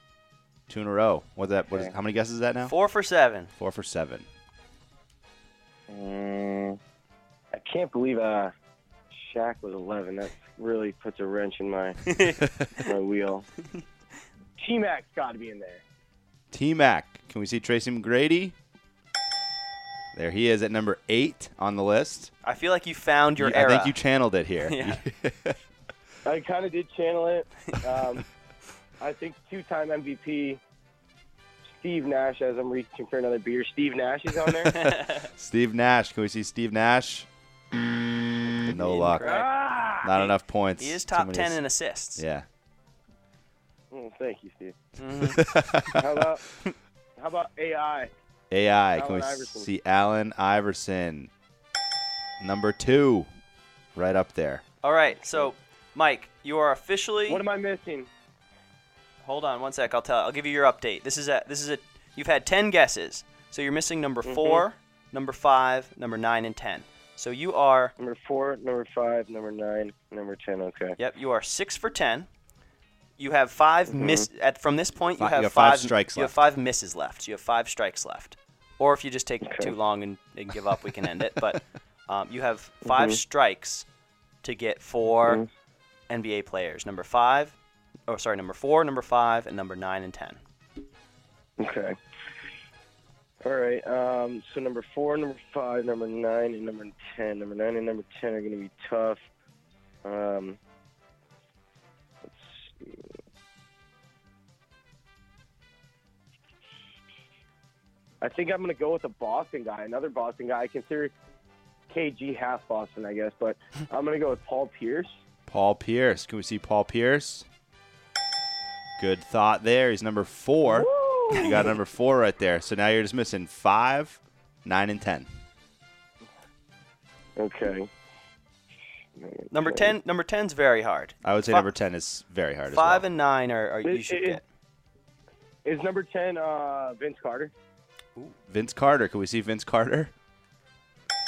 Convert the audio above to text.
Two in a row. What's that? What is, Okay. how many guesses is that now? Four for seven. Four for seven. Mm, I can't believe uh, Shaq was 11. That really puts a wrench in my my wheel. T Mac's got to be in there. T Mac. Can we see Tracy McGrady? There he is at number eight on the list. I feel like you found your You- era. I think you channeled it here. Yeah. I kind of did channel it. Um, I think two-time MVP Steve Nash, as I'm reaching for another beer, Steve Nash is on there. Steve Nash. Can we see Steve Nash? No luck. Incorrect. ah! Not enough points. Mm, He is Too top many 10 ass- in assists. Yeah. Oh, thank you, Steve. how about how about AI? AI. Can we Allen Iverson. see Allen Iverson? Number two, right up there. All right, so Mike, you are officially. What am I missing? Hold on one Mm-hmm. sec. I'll tell. I'll give you your update. This is a. This is a. You've had ten guesses, so you're missing number four, number five, number nine, and ten. So you are, Number four, number five, number nine, number ten. Okay. yep, you are six for ten. You have 5 miss at from this point. You Mm-hmm. Fi- have, you have five strikes You have left. five misses left. You have five strikes left. Or if you just take too long and, and give up, we can end it. But um, you have Mm-hmm. 5 strikes to get 4 NBA players. Number five, oh sorry, number four, number five, and number nine and ten. Okay. All right. Um, so number four, number five, number nine, and number ten. Number nine and number ten are going to be tough. Um, let's see. I think I'm going to go with a Boston guy, another Boston guy. I consider KG half Boston, I guess, but I'm going to go with Paul Pierce. Paul Pierce. Can we see Paul Pierce? Good thought there. He's number four. You got number four right there. So now you're just missing five, nine, and ten. Okay. Number ten, number ten's very hard. I would say Fi- number ten is very hard. Five as and nine are, are you It- should it- get. Is number ten uh, Vince Carter? well. Vince Carter. Can we see Vince Carter?